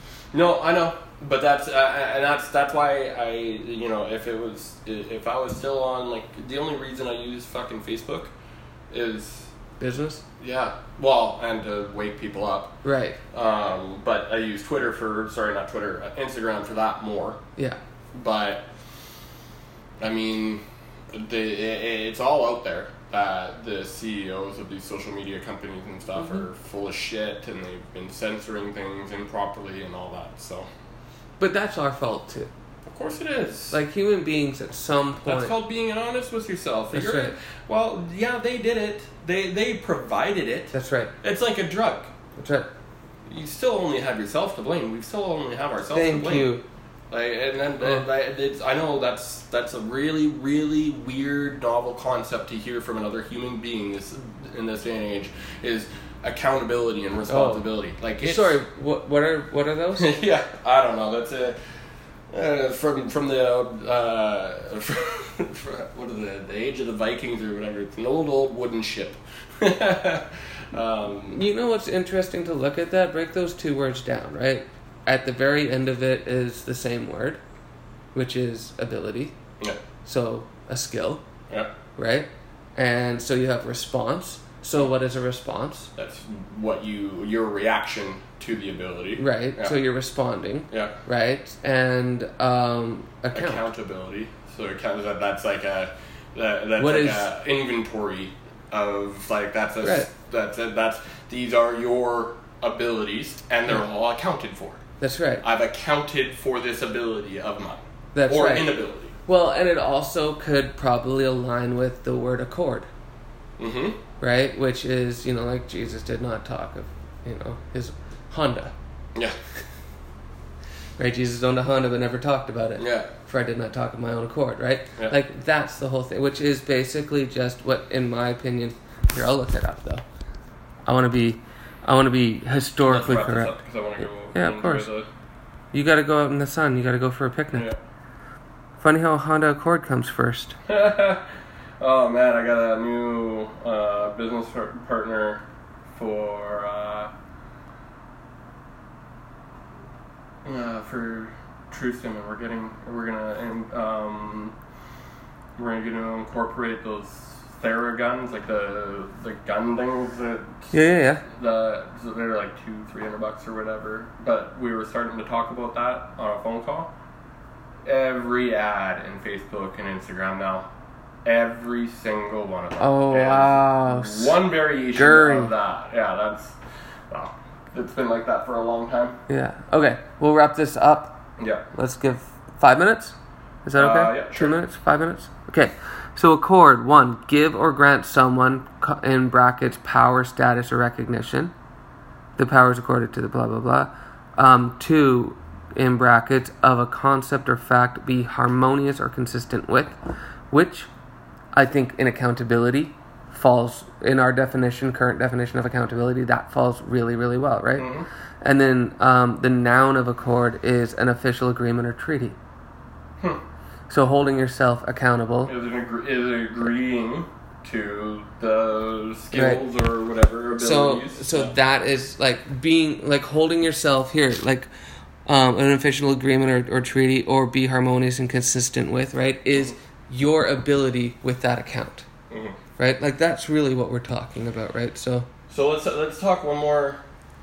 No, I know, but that's uh, and that's that's why I you know if it was if I was still on like the only reason I use fucking Facebook is business, yeah well and to wake people up. right? Um, but I use Twitter for sorry not Twitter uh, Instagram for that more. Yeah, But I mean, the, it, it's all out there. That the CEOs of these social media companies and stuff are full of shit, and they've been censoring things improperly and all that. So. but that's our fault too. Of course it is. Like human beings, at some that's point, called being honest with yourself. That's You're- right. Well, yeah, they did it. They they provided it. that's right. It's like a drug. That's right. You still only have yourself to blame. We still only have ourselves to Thank blame. you. Like, and then Oh. and I- it's, I know that's that's a really really weird novel concept to hear from another human being this in this day and age is accountability and responsibility. Like it's, Oh. Sorry. What? What are? What are those? yeah, I don't know. That's a uh, from from the uh, from, what are the the age of the Vikings or whatever. It's an old old wooden ship. um, You know what's interesting to look at that? Break those two words down, right? At the very end of it is the same word, which is ability. yeah, So, a skill, yeah, right? And so you have response. So, what is a response? that's what you your reaction to the ability. Right? Yeah. So, you're responding, Yeah. right? And um, account. Accountability. So account, that, that's like a that, that's What like is- a inventory of like that's a, Right. that's a, that's these are your abilities and they're all accounted for. That's right. I've accounted for this ability of mine. That's or right. inability. Well, and it also could probably align with the word accord. Mm-hmm. right? Which is, you know, like Jesus did not talk of, you know, his Honda, Yeah. right? Jesus owned a Honda but never talked about it. Yeah. For I did not talk of my own accord, right? Yeah. Like that's the whole thing, which is basically just what, in my opinion, here I'll look it up though. I want to be, I want to be historically correct. because I want to go. Yeah, of course. You got to go out in the sun. You got to go for a picnic. Funny how a Honda Accord comes first. Yeah. oh man, I got a new uh, business par- partner for uh, uh, for Truestim, and we're getting we're gonna um, we're gonna incorporate those Theraguns, like the the gun things that Yeah, yeah, yeah. the so they're like two, three hundred bucks or whatever. But we were starting to talk about that on a phone call. Every ad in Facebook and Instagram now, every single one of them. Oh, is wow. One variation Scary. of that. Yeah, that's wow. It's been like that for a long time. Yeah. Okay, we'll wrap this up. Yeah. Let's give five minutes. Is that Uh, okay? yeah, Two sure. minutes? Five minutes? Okay. So, accord one, give or grant someone co- in brackets power, status, or recognition. The powers accorded to the blah, blah, blah. Um, two, in brackets, of a concept or fact be harmonious or consistent with, which I think in accountability falls in our definition, current definition of accountability, that falls really, really well, right? And then um, the noun of accord is an official agreement or treaty. So holding yourself accountable. Is, an agree- is agreeing to the skills or whatever So abilities. so that is like being like holding yourself here like um, an official agreement or, or treaty or be harmonious and consistent with right is your ability with that account Mhm. right like that's really what we're talking about right so So let's let's talk one more